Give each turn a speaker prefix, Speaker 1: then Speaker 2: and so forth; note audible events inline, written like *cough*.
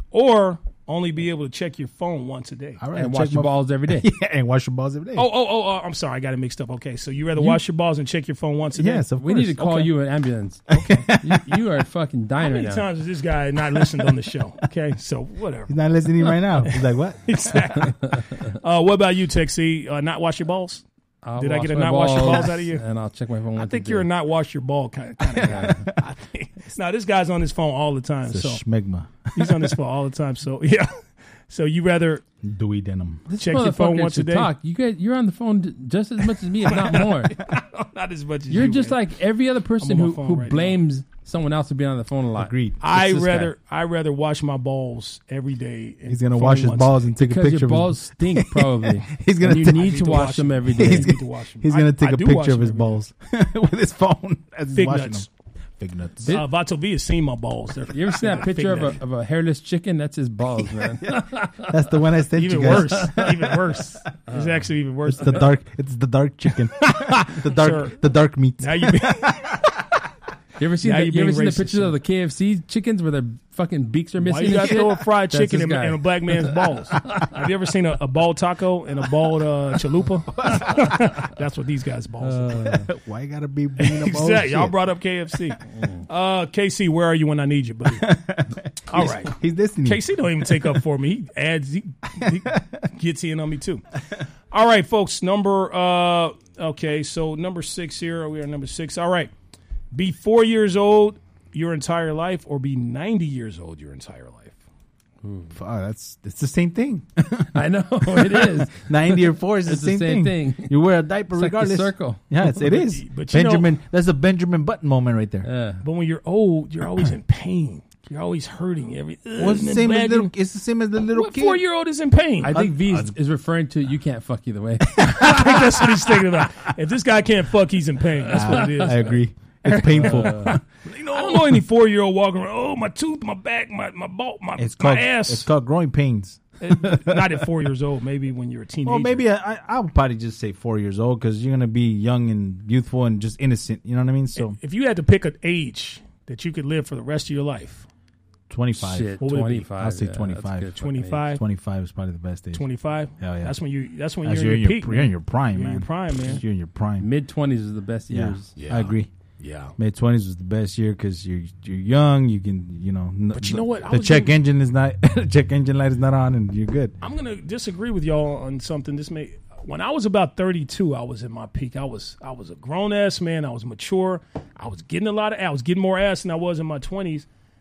Speaker 1: or only be able to check your phone once a day.
Speaker 2: All right,
Speaker 3: and
Speaker 2: check
Speaker 3: wash your
Speaker 2: my-
Speaker 3: balls every day.
Speaker 2: *laughs* Yeah, and wash your balls every day.
Speaker 1: Oh, oh, oh, oh! I'm sorry, I got it mixed up. Okay, so you rather wash your balls and check your phone once a day?
Speaker 2: yes,
Speaker 3: *laughs*
Speaker 2: of
Speaker 3: We
Speaker 2: course.
Speaker 3: need to call
Speaker 2: Okay.
Speaker 3: you an
Speaker 1: *laughs*
Speaker 3: ambulance. Okay. you, you are fucking dying
Speaker 1: How
Speaker 3: right
Speaker 1: many
Speaker 3: now.
Speaker 1: times has this guy not listened on the
Speaker 2: *laughs*
Speaker 1: show? Okay, so whatever.
Speaker 2: He's not listening right now. He's like, what?
Speaker 1: exactly. Uh, what about you, Texie? Uh, not wash your balls?
Speaker 3: I'll
Speaker 1: Did I
Speaker 3: wash
Speaker 1: get a
Speaker 3: my
Speaker 1: not wash your balls out of you?
Speaker 3: And I'll check my phone.
Speaker 1: I think you're a not wash your ball kind of, kind of
Speaker 2: *laughs*
Speaker 1: guy. I think- now this guy's on his phone all the time,
Speaker 2: It's a
Speaker 1: so
Speaker 2: schmegma.
Speaker 1: he's on his phone all the time. So *laughs* yeah, so you rather
Speaker 2: *laughs* Dewey denim.
Speaker 1: check your phone once a day?
Speaker 3: Talk. You guys, you're on the phone d- just as much as me,
Speaker 1: *laughs*
Speaker 3: if not more.
Speaker 1: not as much as
Speaker 3: You're
Speaker 1: you,
Speaker 3: just
Speaker 1: man.
Speaker 3: like every other person
Speaker 1: I'm on my
Speaker 3: who,
Speaker 1: phone
Speaker 3: who
Speaker 1: right now.
Speaker 3: blames someone else for being on the phone a lot.
Speaker 2: Agreed.
Speaker 1: I
Speaker 3: it's this
Speaker 1: rather I rather wash my balls every day. and
Speaker 2: He's gonna
Speaker 1: phone
Speaker 2: wash his
Speaker 1: once-
Speaker 2: balls and take a
Speaker 3: Because
Speaker 2: picture
Speaker 3: your
Speaker 2: of his.
Speaker 3: balls
Speaker 1: *laughs*
Speaker 3: stink, probably.
Speaker 2: He's gonna
Speaker 3: And you
Speaker 2: take-
Speaker 3: need,
Speaker 1: need
Speaker 3: to
Speaker 1: to
Speaker 3: wash
Speaker 1: wash
Speaker 3: them
Speaker 1: them. *laughs*
Speaker 2: *laughs*
Speaker 3: every
Speaker 1: I
Speaker 3: day.
Speaker 1: need to wash them.
Speaker 2: He's
Speaker 1: I-
Speaker 2: gonna take
Speaker 1: I
Speaker 2: a
Speaker 1: do wash
Speaker 2: picture of
Speaker 1: them
Speaker 2: his
Speaker 1: every
Speaker 2: *laughs* balls with his phone as he's
Speaker 1: Fig
Speaker 2: washing
Speaker 1: nuts.
Speaker 2: them. Fig nuts.
Speaker 1: Uh, Vato V has seen my balls.
Speaker 2: *laughs*
Speaker 1: They're
Speaker 3: You ever seen
Speaker 1: *laughs*
Speaker 3: that picture of
Speaker 1: Fig
Speaker 3: a, of a hairless chicken? That's his
Speaker 1: *laughs*
Speaker 3: balls, man.
Speaker 2: That's the one I sent
Speaker 1: even
Speaker 2: you guys. *laughs*
Speaker 1: worse. even worse. It's actually even worse.
Speaker 2: It's the dark. It's the dark chicken. the dark.
Speaker 1: Sir.
Speaker 2: The dark meat.
Speaker 1: now you
Speaker 2: *laughs*
Speaker 3: You ever seen,
Speaker 1: Now
Speaker 3: the,
Speaker 1: you're
Speaker 3: you ever
Speaker 1: being
Speaker 3: seen the
Speaker 1: racist,
Speaker 3: pictures of the KFC chickens where their fucking beaks are
Speaker 1: Why
Speaker 3: missing?
Speaker 1: you
Speaker 3: and
Speaker 1: got to
Speaker 3: shit?
Speaker 1: throw a fried
Speaker 3: That's
Speaker 1: chicken
Speaker 3: this
Speaker 1: in,
Speaker 3: guy.
Speaker 1: in a black man's balls? Have you ever seen a, a ball taco and a bald uh,
Speaker 3: *laughs*
Speaker 1: chalupa? That's what these guys'
Speaker 3: Uh,
Speaker 1: balls are.
Speaker 2: Why gotta be bringing up all
Speaker 1: Exactly. Y'all
Speaker 2: shit?
Speaker 1: brought up KFC.
Speaker 3: Mm.
Speaker 1: Uh, KC, where are you when I need you,
Speaker 3: *laughs*
Speaker 1: buddy? All right.
Speaker 2: He's listening.
Speaker 1: KC don't even take up for me. He adds, he, he gets in on me too. All right, folks. Number, uh, okay, so number six here. We are number six. All right. Be four years old your entire life or be 90 years old your entire life.
Speaker 2: Fuck, oh, that's it's the same thing.
Speaker 3: *laughs*
Speaker 2: *laughs*
Speaker 3: I know *laughs* it is.
Speaker 2: Ninety or four is the,
Speaker 3: It's
Speaker 2: same, thing. You wear a diaper
Speaker 3: It's like the
Speaker 2: regardless.
Speaker 3: circle.
Speaker 2: Yeah, it's, it is.
Speaker 1: But you know-
Speaker 2: Benjamin. that's a Benjamin Button moment right there.
Speaker 3: Yeah.
Speaker 1: But when you're old, you're always in pain. You're always hurting. Every
Speaker 2: Well, it's the same as little. It's the same as the little kid.
Speaker 1: four year old is in pain.
Speaker 3: I
Speaker 1: I
Speaker 3: think V is, is referring to you can't fuck
Speaker 1: *laughs*
Speaker 3: either way.
Speaker 1: think that's what he's thinking about. *laughs* If this guy can't fuck, he's in pain. That's what it is.
Speaker 2: Ah, I agree. It's painful.
Speaker 1: I don't know any four year old walking around. Oh, my tooth, my back, my my ball, my,
Speaker 2: it's
Speaker 1: my
Speaker 2: called It's
Speaker 1: ass.
Speaker 2: called growing pains.
Speaker 1: Not at four years old. Maybe when you're a teenager.
Speaker 2: Well, maybe I, I, I would probably just say four years old because you're gonna be young and youthful and just innocent. You know what I mean? So
Speaker 1: if you had to pick an age that you could live for the rest of your life,
Speaker 2: twenty five.
Speaker 3: Shit,
Speaker 1: What would it be?
Speaker 3: 25.
Speaker 2: I'll say
Speaker 3: yeah,
Speaker 2: 25.
Speaker 3: that's a good fucking age.
Speaker 1: 25,
Speaker 2: Twenty five is probably the best age.
Speaker 1: 25.
Speaker 2: Hell yeah.
Speaker 1: That's when you. That's when
Speaker 2: That's
Speaker 1: you're,
Speaker 2: you're,
Speaker 1: in your peak.
Speaker 2: you're in your prime,
Speaker 1: You're in
Speaker 2: man.
Speaker 1: your prime, man.
Speaker 2: You're in your prime.
Speaker 3: Mid 20s is the best
Speaker 2: Yeah,
Speaker 3: years.
Speaker 2: I agree.
Speaker 1: yeah.
Speaker 2: Mid twenties was the best year because you're you're young. You can you know. n-
Speaker 1: But you know what? I
Speaker 2: The
Speaker 1: was
Speaker 2: check
Speaker 1: gonna-
Speaker 2: engine is not *laughs* check engine light is not on, and you're good.
Speaker 1: I'm gonna disagree with y'all on something. This may when I was about 32, I was in my peak. I was I was a grown ass man. I was mature. I was getting a lot of. I was getting more ass than I was in my 20s.